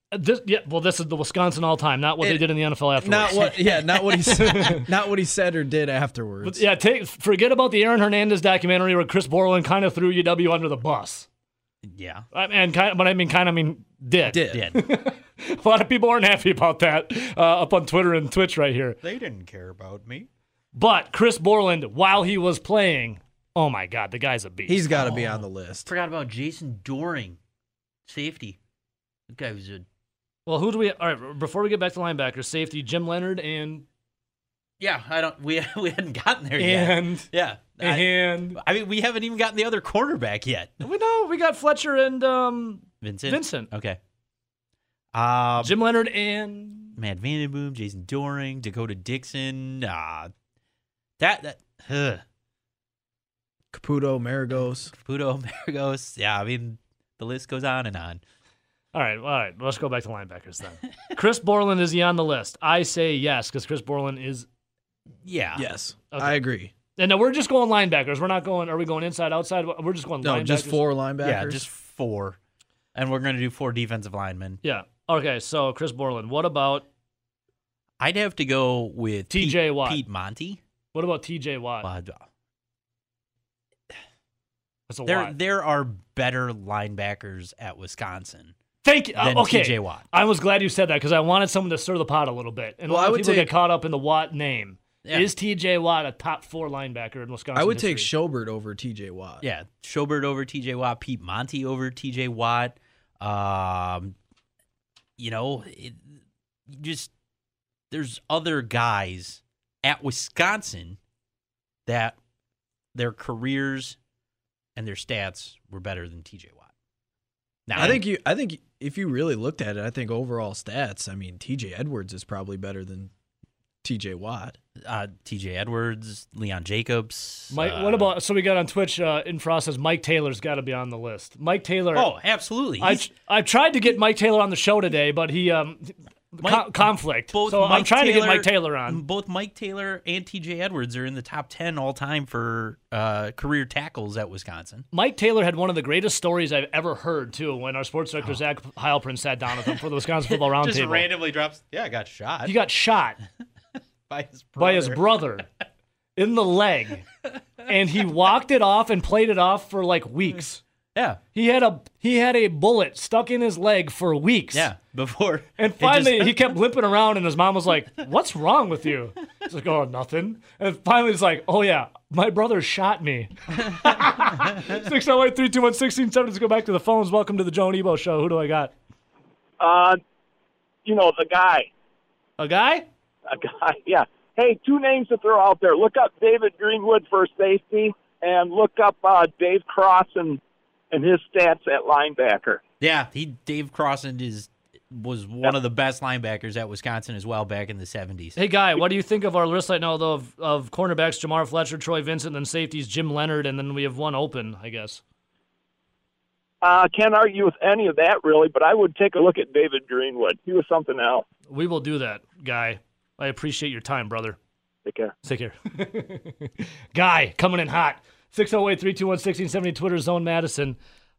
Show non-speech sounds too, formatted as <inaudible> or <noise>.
Uh, This, yeah, well, this is the Wisconsin all time, not what they It- did in the NFL afterwards. Not what yeah, not what he said not what he said or did afterwards. But yeah, take, forget about the Aaron Hernandez documentary where Chris Borland kind of threw UW under the bus. Yeah. I, and kind of, but I mean, kind of, I mean, did. Did. Did. <laughs> A lot of people aren't happy about that uh, up on Twitter and Twitch right here. <laughs> they didn't care about me. But Chris Borland, while he was playing, oh my God, the guy's a beast. He's gotta be on the list. Forgot about Jason Doring, safety. That guy was a well. Who do we? All right, before we get back to linebacker, safety, Jim Leonard and yeah. I don't. We <laughs> we hadn't gotten there yet. and <laughs> Yeah. I, and I mean, we haven't even gotten the other quarterback yet. we know we got Fletcher and um Vincent. Vincent. Okay. Um, Jim Leonard and Matt Vandenboom, Jason Doring, Dakota Dixon. Uh, that that. Huh. Caputo, Maragos. <laughs> Caputo, Maragos. Yeah, I mean, the list goes on and on. all right, all right. Let's go back to linebackers then. <laughs> Chris Borland is he on the list? I say yes because Chris Borland is. Yeah. Yes. Okay. I agree. And no, we're just going linebackers. We're not going. Are we going inside, outside? We're just going. No, just linebackers. four linebackers. Yeah, just four. And we're going to do four defensive linemen. Yeah. Okay. So Chris Borland. What about I'd have to go with TJ Pete, Watt. Pete Monty. what about T.J. Watt? Uh, That's a there, Watt. there are better linebackers at Wisconsin Thank you. than Uh, okay. TJ Watt. I was glad you said that because I wanted someone to stir the pot a little bit. And a Well, lot I of would people get take- caught up in the Watt name. Yeah. Is TJ Watt a top four linebacker in Wisconsin? I would take history? Schobert over TJ Watt. Yeah, Schobert over TJ Watt, Pete Monty over TJ Watt. Um, you know, it, just there's other guys at Wisconsin that their careers and their stats were better than TJ Watt. Now, I think you I think if you really looked at it, I think overall stats, I mean TJ Edwards is probably better than TJ Watt. uh, TJ Edwards, Leon Jacobs. Mike, uh, what about? So we got on Twitch. Uh, Infrost says Mike Taylor's got to be on the list. Mike Taylor. Oh, absolutely. I He's- I tried to get Mike Taylor on the show today, but he um co- Mike- conflict. both So I'm Mike trying to Taylor- get Mike Taylor on. Both Mike Taylor and TJ Edwards are in the top 10 all time for uh, career tackles at Wisconsin. Mike Taylor had one of the greatest stories I've ever heard too. When our sports director Zach Heilprin sat down with him for the Wisconsin Football Just Roundtable, randomly drops, yeah, I got shot he got shot. <laughs> by his brother. by his brother in the leg and he walked it off and played it off for like weeks Yeah, he had a he had a bullet stuck in his leg for weeks yeah, before. <laughs> and it finally just- he <laughs> kept limping around and his mom was like what's wrong with you he's like oh nothing and finally he's like oh yeah my brother shot <laughs> me 608 321 1670 let's go back to the phones welcome to the joan ebo show who do i got Uh, you know, the guy. a guy A guy, <laughs> yeah. Hey, two names to throw out there. Look up David Greenwood for safety, and look up uh, Dave Cross and, and his stats at linebacker. yeah, he Dave Crossan is was one of the best linebackers at Wisconsin as well back in the 70s. Hey, Guy, what do you think of our list right now, though, of, of cornerbacks Jamar Fletcher, Troy Vincent, then safeties Jim Leonard, and then we have one open, I guess. Uh, can't argue with any of that, really, but I would take a look at David Greenwood. He was something else. We will do that, Guy. I appreciate your time, brother. Take care. Take care. <laughs> Guy, coming in hot. 608 321 1670, Twitter Zone Madison.